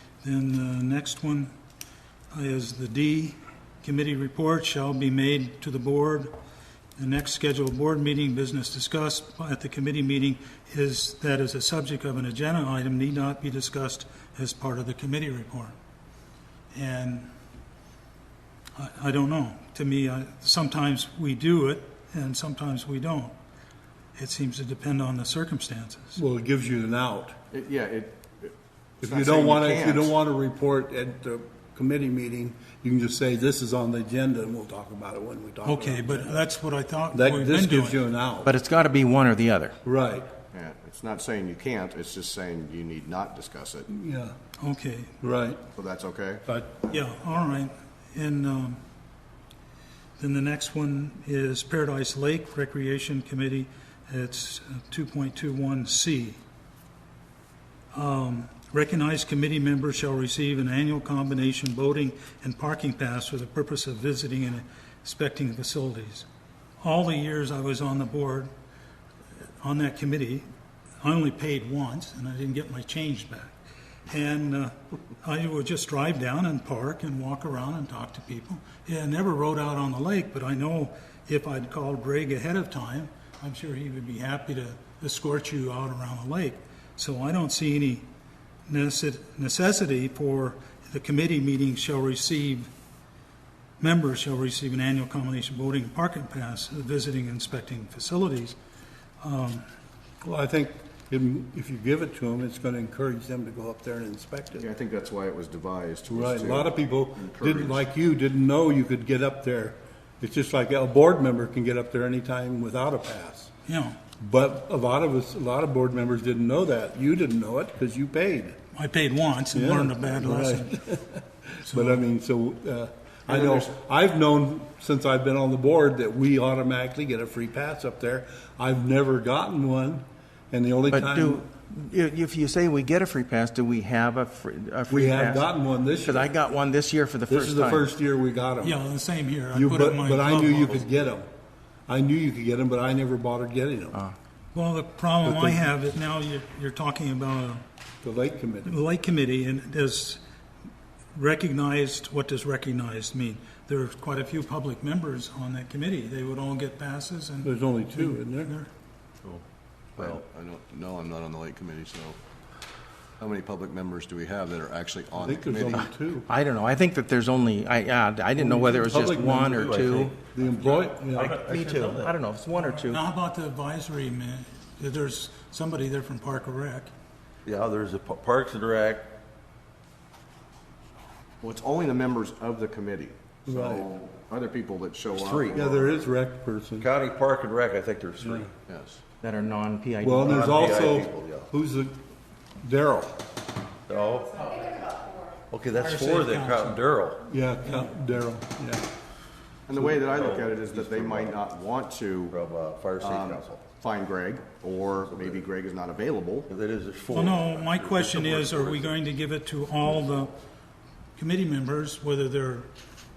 Then the next one is the D, committee report shall be made to the board. The next scheduled board meeting, business discussed at the committee meeting is, that is a subject of an agenda item need not be discussed as part of the committee report. And I, I don't know. To me, I, sometimes we do it and sometimes we don't. It seems to depend on the circumstances. Well, it gives you an out. It- Yeah, it, If not you saying don't you want to, if you can't. don't want to report at the committee meeting, you can just say, this is on the agenda, and we'll talk about it when we talk about it. Okay, but that's what I thought we've That, been doing. this gives you an out, But it's got to be one or the other. right, yeah, it's not saying you can't, it's just saying you need not discuss it, yeah, Okay, right, so that's okay. but, yeah, all right. And um, then the next one is Paradise Lake Recreation Committee. It's 2.21C. Um, Recognized committee members shall receive an annual combination boating and parking pass for the purpose of visiting and inspecting the facilities. All the years I was on the board, on that committee, I only paid once, and I didn't get my change back. And uh, I would just drive down and park and walk around and talk to people. Yeah, I never rode out on the lake, but I know if I'd called Greg ahead of time, I'm sure he would be happy to escort you out around the lake. So I don't see any necess- necessity for the committee meeting shall receive, members shall receive an annual combination boating and parking pass, visiting and inspecting facilities. well, I think if if you give it to them, it's going to encourage them to go up there and inspect Yeah, I it. think that's why it was devised. was Right, a to lot of people encourage- didn't, like you, didn't know you could get up there. It's just like a board member can get up there anytime without a pass. You know, But a lot of us, a lot of board members didn't know that. You didn't know it because you paid. I paid once and Yeah, learned a bad right. lesson. But I mean, so, uh, I And know, there's- I've known since I've been on the board that we automatically get a free pass up there. I've never gotten one, and the only But do, time, i- if you say we get a free pass, do we have a free, a free we pass? have gotten one this Because I year. got one this year for the This first is time. the first year we got them. Yeah, the same here. I You, put up but, my but I glove knew you box. could get them. I knew you could get them, but I never bothered getting them. Well, the problem But the- I have is now you're, you're talking about The lake a committee. lake committee and does recognized, what does recognized mean? There are quite a few public members on that committee. They would all get passes and. There's only two, isn't there? They're- Well, I don't, know. I'm not on the lake committee, so how many public members do we have that are actually I on the think there's committee? only two. I don't know. I think that there's only, I, I I didn't know whether it was just Public one or members, I two. think. The employee, yeah. I- Me too. I don't know. if It's one or two. Now, how about the advisory man? There's somebody there from Park and Rec. Yeah, there's a P- Parks and Rec, Well, it's only the members of the committee, Right. so other people that show up. three. Yeah, there is rec person. County Park and Rec, I think there's three. Yes. That are non-PID. Well, and there's Non-PI also, people, yeah. who's the, Daryl. Oh. Okay, that's Fire four Safe that count Daryl. Yeah, Count Daryl, yeah. And the way that I look at it is that uh, they might not want to From uh, Fire Safe um, Council. find Greg, or maybe Greg is not available. That is, there's four. Well, Oh, no, my question There's is, four. are we going to give it to all the committee members, whether they're,